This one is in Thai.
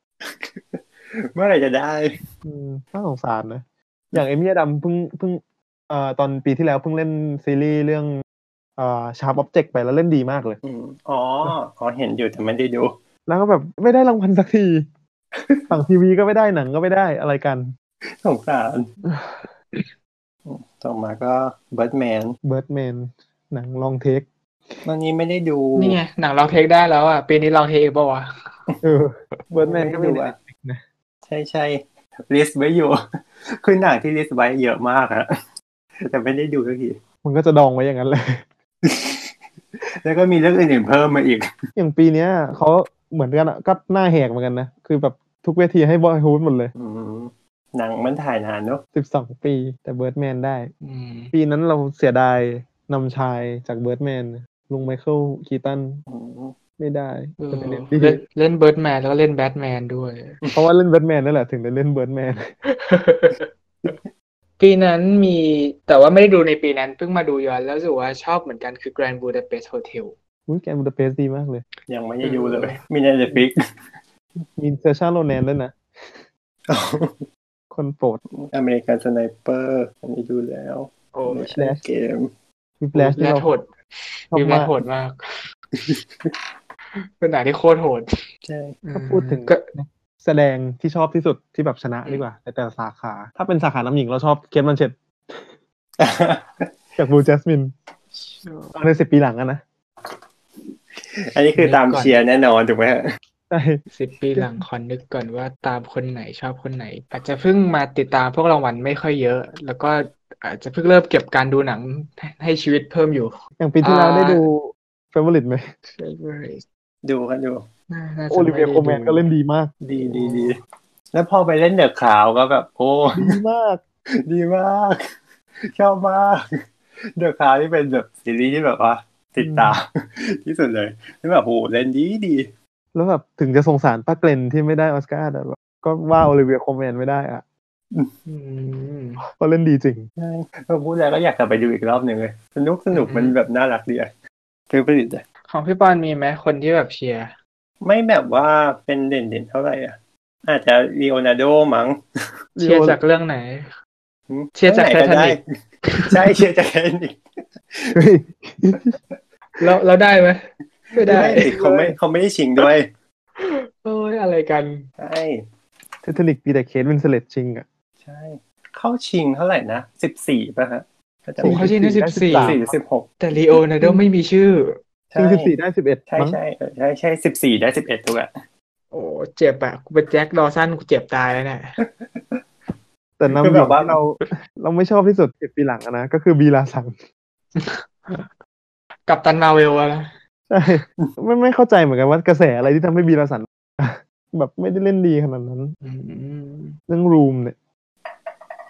เมื่อไหร่จะได้ อืมน่าสงสารนะ อย่างเอมี่อดัมเพิ่งเพิ่งเอ่อตอนปีที่แล้วเพิ่งเล่นซีรีส์เรื่องเอ่อชาร์ปออบเจกต์ไปแล้วเล่นดีมากเลย อืมอ๋ออ๋อเห็นอยู่แต่ไม่ได้ดู แล้วก็แบบไม่ได้รางวัลสักที ฝั่งทีวีก็ไม่ได้หนังก็ไม่ได้อะไรกัน สง สารต่อมาก็เบิร์ดแมน เบิร์ดแมนหนังลองเทค ตอนนี้ไม่ได้ดู นี่ไงหนังเราเทคได้แล้วอ่ะปีนี้เราเทคอีกปะวะ เออเบิร์ดแมนก็ไม่ ไดู ได้ อะใช่ใช่ๆลิสต์ไว้อยู่ คือหนังที่ลิสต์ไว้เยอะมากอะ แต่ไม่ได้ดูสักที มันก็จะดองไว้อย่างนั้นเลย แล้วก็มีเรื่องอื่นๆเพิ่มมาอีก อย่างปีเนี้ยเขาเหมือนกันอะก็หน้าแหกเหมือนกันนะ คือแบบทุกเวทีให้บอยฮูดหมดเลย อืมหนังมันถ่ายนานเนอะ สิบสองปี แต่เบิร์ดแมนได้ อืม ปีนั้นเราเสียดายนำชายจากเบิร์ดแมนลุงไมเคิลคีตัน อืม ไม่ได้ เออ แต่ได้เล่นดี เล่นเล่นเบิร์ดแมนแล้วก็เล่นแบทแมนด้วย เพราะว่าเล่นเบิร์ดแมนนั่นแหละถึงได้เล่นเบิร์ดแมน ปีนั้นมีแต่ว่าไม่ได้ดูในปีนั้นเพิ่งมาดูย้อนแล้วรู้สึกว่าชอบเหมือนกันคือ Grand Budapest Hotel อุ้ยแกมบูดาเปสต์ดีมากเลย ยังไม่ได้ดูเลย มีในเดฟิก มีเซอร์ชาโรแนนด้วยนะคนโปรด อเมริกันสไนเปอร์อันนี้ดูแล้ว โอ้ แชร์เกม วิป แล แลชที่เรา โหด ชอบ มีแล มาก โหดมาก เป็นหนังที่โคตรโหด ใช่ ถ้าพูดถึง ก็ แสดงที่ชอบที่สุดที่แบบชนะดีกว่าแต่แต่ละสาขา ถ้าเป็นสาขาน้ำหญิงเราชอบเคทมันเชตจากบูจัสมินตอนในสิบปีหลังอะนะ อันนี้คือตามเชียร์แน่นอนถูกไหมฮะ ใช่ สิบปีหลังคอนนึกก่อนว่าตามคนไหนชอบคนไหน อาจจะเพิ่งมาติดตามพวกรางวัลไม่ค่อยเยอะ แล้วก็อาจจะเพิ่งเริ่มเก็บการดูหนัง ให้ชีวิตเพิ่มอยู่ อย่างปีที่แล้ว อ่า ได้ดูเฟเวอริตไหม Favorite ดูกันดู น่าน่าจะ โอลิเวีย ไม่ โคแมได้น ดู ก็เล่นดีมาก ดีดีดี แล้วพอไปเล่นเดอะขาวก็แบบ โอ้ ดีมาก ดีมาก ชอบมาก เดอะคาว ที่เป็นแบบซีรีส์ที่แบบว่า ติดตามที่สุดเลยที่แบบโหเล่นดีดี แล้วแบบถึงจะสงสารป้าเกรนที่ไม่ได้ออสการ์แต่แบบก็ว่าโอลิเวียโคลแมนไม่ได้อะ อืม เพราะเล่นดีจริง พอพูดแล้วก็อยากกลับไปดูอีกรอบหนึ่งเลย สนุกสนุกมันแบบน่ารักดีอะคือผลิตอะ ของพี่ปอนมีไหมคนที่แบบเชียร์ ไม่แบบว่าเป็นเด่นเด่นๆเท่าไหร่อะอาจจะลีโอนาร์โดมั้ง เชียร์จากเรื่องไหน หืม เชียร์จาก ไหนก็ได้ Titanic ใช่เชียร์จากไททานิก แล้วเราได้ไหมไม่ได้ ททานิกเขาไม่เขาไม่ได้ชิงด้วย โอ้ยอะไรกัน ใช่ เทคนิคปีแต่เคสวินเสเลตจริงอ่ะ ใช่ เข้าชิงเท่าไหร่นะสิบสี่ป่ะฮะถ้จำ โอ้ ไม่ เขาชิงได้ผิดสิบสี่ 14 สี่หรือสิบหก แต่ลีโอนาร์โดไม่มีชื่อ ใช่ ซึ่งสิบสี่ได้สิบเอ็ด ใช่ มั้ง ใช่เออใช่ใช่สิบสี่ได้สิบเอ็ดถูกอะ โอ้เจ็บอะกูเป็นแจ็คดอสันกูเจ็บตายแล้วเนี่ย แต่นำ คือ ห แบ ญิ บ ง ว่า ที่เราเราไม่ชอบที่สุดเจ็ดปีหลังอะนะ ก็คือบีลาสัง กับตันมาเวลอะนะ ใช่ไม่ไม่เข้าใจเหมือนกันว่ากระแสอะไรที่ทำให้บีลาสัน แบบไม่ได้เล่นดีขนาดนั้น อืม เรื่องรูมเนี่ย